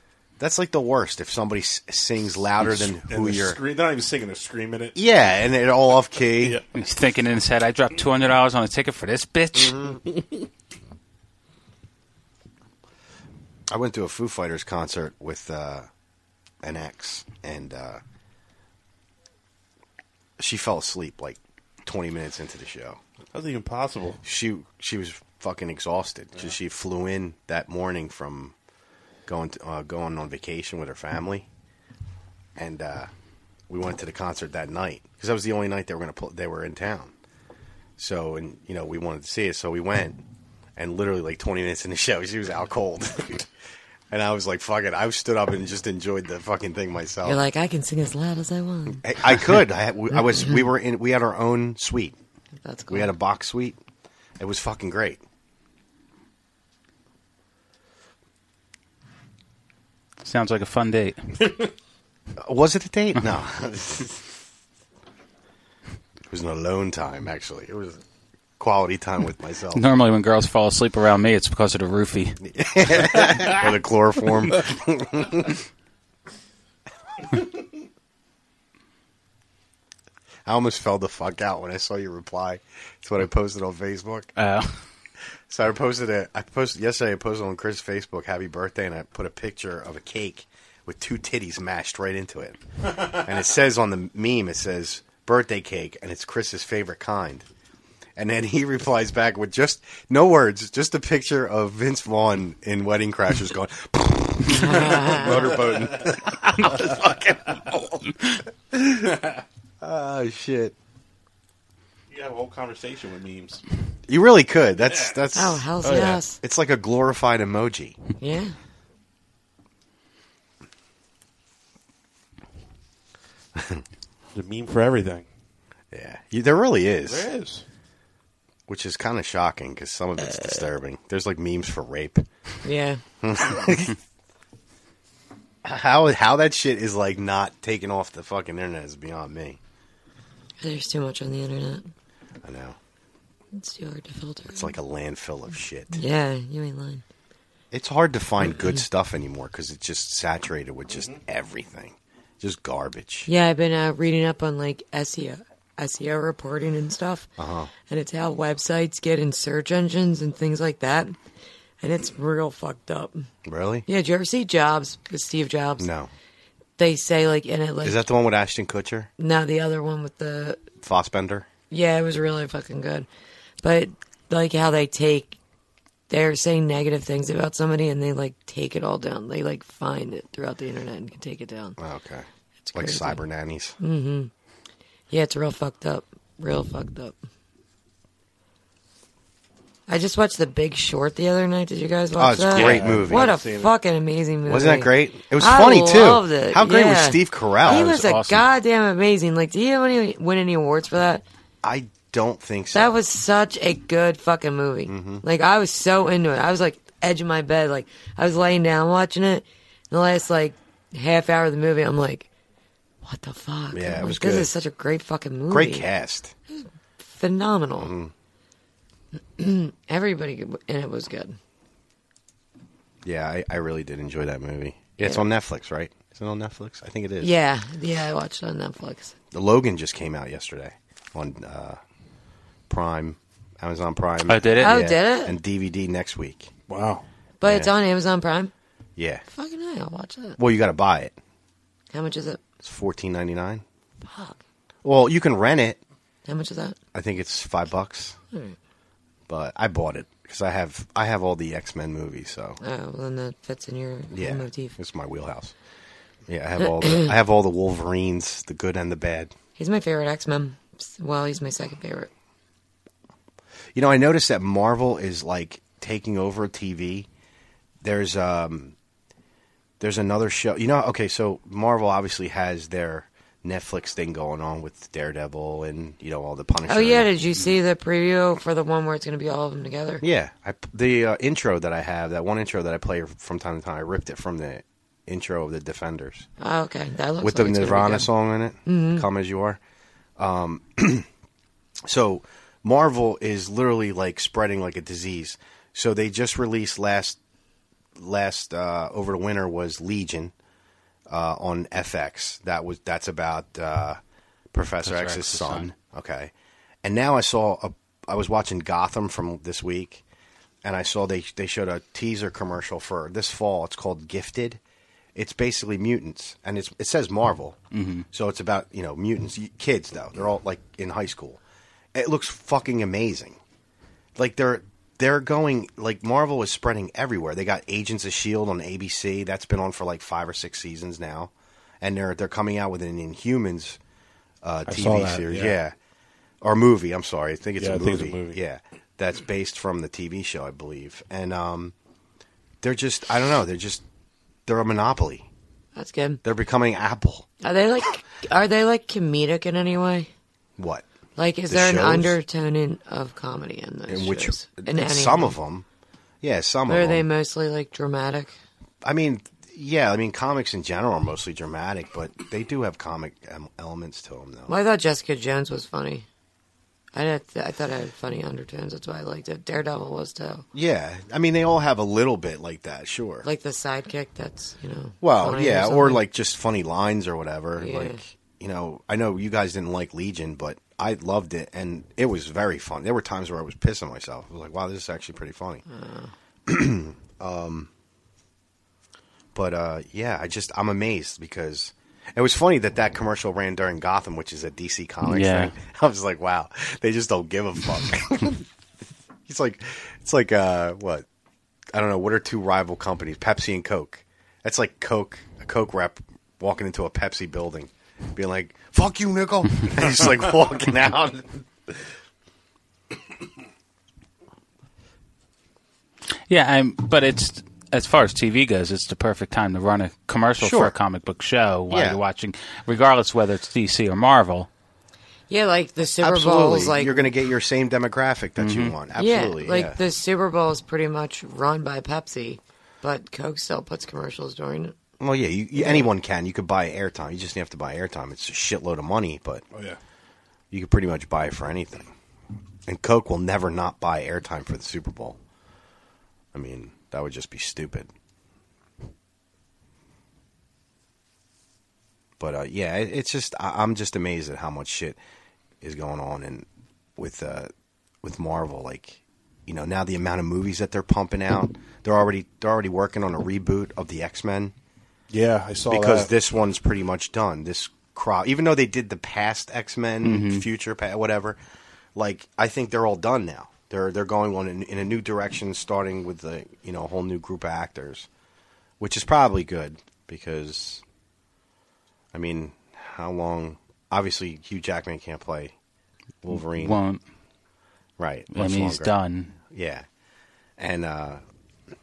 That's like the worst if somebody s- sings louder than And who they're you're. scre- they're not even singing. They're screaming it. Yeah, and it all off key. He's thinking in his head, I dropped two hundred dollars on a ticket for this bitch. I went to a Foo Fighters concert with uh, an ex, and uh, she fell asleep like 20 minutes into the show. That's even possible. She she was fucking exhausted. She- She flew in that morning from going to, uh, going on vacation with her family, and uh, we went to the concert that night because that was the only night they were gonna pl- they were in town. So and you know we wanted to see it, so we went, and literally like 20 minutes in the show, she was out cold. And I was like, "Fuck it!" I stood up and just enjoyed the fucking thing myself. You're like, I can sing as loud as I want. I, I could. I, had- we- I was. We were in. We had our own suite. That's cool. We had a box suite. It was fucking great. Sounds like a fun date. Was it a date? No. it was an alone time, actually. It was quality time with myself. Normally, when girls fall asleep around me, it's because of the roofie. or the chloroform. I almost fell the fuck out when I saw your reply to what I posted on Facebook. Uh, So I posted a, I posted yesterday. I posted on Chris' Facebook, "Happy Birthday," and I put a picture of a cake with two titties mashed right into it. and it says on the meme, it says "birthday cake," and it's Chris's favorite kind. And then he replies back with just no words, just a picture of Vince Vaughn in Wedding Crashers going motorboating. oh shit! You have a whole conversation with memes. You really could. That's that's. Oh, hell's Oh, yeah. yes. It's like a glorified emoji. Yeah. The meme for everything. Yeah, You- there really is. There is. which is kind of shocking because some of it's disturbing. There's like memes for rape. Yeah. How how that shit is like not taken off the fucking internet is beyond me. There's too much on the internet. I know It's too hard to filter. it's like a landfill of shit. Yeah, you ain't lying. It's hard to find good stuff anymore because it's just saturated with just everything, just garbage. Yeah, I've been uh, reading up on like E SEO, SEO reporting and stuff, and it's how websites get in search engines and things like that, and it's real fucked up. Really? Yeah, did you ever see Jobs with Steve Jobs? No. They say like in it like Is that the one with Ashton Kutcher, no the other one with the Fossbender? yeah it was really fucking good, but like how they take they're saying negative things about somebody and they like take it all down. They like find it throughout the internet and can take it down. Oh, Okay. It's Like crazy. Mm. cyber nannies. Yeah, it's real fucked up. Real fucked up. I just watched The Big Short the other night. Did you guys watch Oh, it's a that? great movie. What a I've fucking amazing movie! Wasn't that great? It was I funny too. loved it. How great was Yeah. Steve Carell? he was was, a awesome. goddamn amazing. Like, do you have any win any awards for that? I don't think so. That was such a good fucking movie. Mm-hmm. Like, I was so into it. I was like edge of my bed. Like, I was laying down watching it. The last like half hour of the movie, I'm like, what the fuck? Yeah, it Like, was this good. is such a great fucking movie great cast. phenomenal. Mm-hmm. Everybody in it was good. Yeah, I, I really did enjoy that movie. Yeah, it's Yeah. on Netflix, right? Is it on Netflix? I think it is. Yeah, yeah, I watched it on Netflix. The Logan just came out yesterday on uh, Prime, Amazon Prime. I did it. Oh, did it? And DVD next week. Wow. But it's Yeah. on Amazon Prime. Yeah. Fucking hell, I'll watch that. Well, you got to buy it. How much is it? It's fourteen ninety nine. Fuck. Well, you can rent it. How much is that? I think it's five bucks. Hmm. But I bought it because I have I have all the X Men movies. So Oh, well, then that fits in your yeah, motif. it's my wheelhouse. Yeah, I have all the I have all the Wolverines, the good and the bad. He's my favorite X Men. Well, he's my second favorite. You know, I noticed that Marvel is like taking over TV. There's um there's another show. You know, okay, so Marvel obviously has their Netflix thing going on with Daredevil and you know all the Punisher. Oh yeah, did you see the preview for the one where it's going to be all of them together? yeah, I, the uh, intro that I have, that one intro that I play from time to time, I ripped it from the intro of the Defenders Oh, okay, that looks with like the it's gonna be Mm-hmm. Nirvana good. song in it, "Come as You Are." Um, so Marvel is literally like spreading like a disease. So they just released last last uh, over the winter was Legion uh, on FX. That was that's about uh, Professor, Professor X's X's son. son. Okay, and now I saw a, I was watching Gotham from this week, and I saw they they showed a teaser commercial for this fall. It's called Gifted. It's basically mutants, and it's it says Marvel. Mm-hmm. So it's about you know mutants, y- kids though. They're all like in high school. It looks fucking amazing. Like they're they're going like Marvel is spreading everywhere. They got Agents of Shield E on ABC. That's been on for like five or six seasons now, and they're they're coming out with an Inhumans uh, I saw TV that, series. yeah. Yeah. or movie. I'm sorry. I think it's Yeah, a I movie. think it's a movie. Yeah, that's based from the TV show, I believe. And um, they're just I don't know. They're just they're a monopoly. That's good. They're becoming Apple. Are they like are they like comedic in any way? What? Like, is The there shows? an undertone in, of comedy in those in which shows? in any some of them, yeah, some Or Are of they them. mostly like dramatic? I mean, yeah, I mean, comics in general are mostly dramatic, but they do have comic em- elements to them, though. Well, I thought Jessica Jones was funny. I did, I thought it had funny undertones. That's why I liked it. Daredevil was too. Yeah, I mean, they all have a little bit like that, sure. Like the sidekick. That's you know. well, funny yeah, or, or something. like just funny lines or whatever. Yeah. Like you know, I know you guys didn't like Legion, but I loved it, and it was very fun. There were times where I was pissing myself. I was like, wow, this is actually pretty Hmm. funny. um, but uh, yeah, I just I'm amazed because it was funny that that commercial ran during Gotham, which is a DC Comics Yeah. thing. I was like, wow, they just don't give a fuck. it's like it's like uh, what I don't know. What are two rival companies? Pepsi and Coke. That's like Coke a Coke rep walking into a Pepsi building, being like, "Fuck you, nickel," and he's like walking out. Yeah, I'm, but it's as far as TV goes, it's the perfect time to run a commercial for Sure. a comic book show while Yeah. you're watching, regardless whether it's DC or Marvel. yeah, like the Super Bowl Absolutely, is like you're going to get your same demographic that you Mhm. want. Absolutely, yeah, like yeah. the Super Bowl is pretty much run by Pepsi, but Coke still puts commercials during it. Well, yeah, you, you, anyone can. You could buy airtime. You just have to buy airtime. It's a shitload of money, but Oh yeah. you could pretty much buy it for anything. And Coke will never not buy airtime for the Super Bowl. I mean, that would just be stupid. But uh, yeah, it, it's just I, I'm just amazed at how much shit is going on and with uh, with Marvel. Like, you know, now the amount of movies that they're pumping out, they're already they're already working on a reboot of the X Men Yeah, I saw because that. this one's pretty much done. This crop, even though they did the past X Men, Mm-hmm. Mhm. future, pa- whatever, like I think they're all done now. They're they're going on in, in a new direction, starting with the you know a whole new group of actors, which is probably good because, I mean, how long? Obviously, Hugh Jackman can't play Wolverine. Won't. Right. I much mean, he's longer. done. Yeah. And uh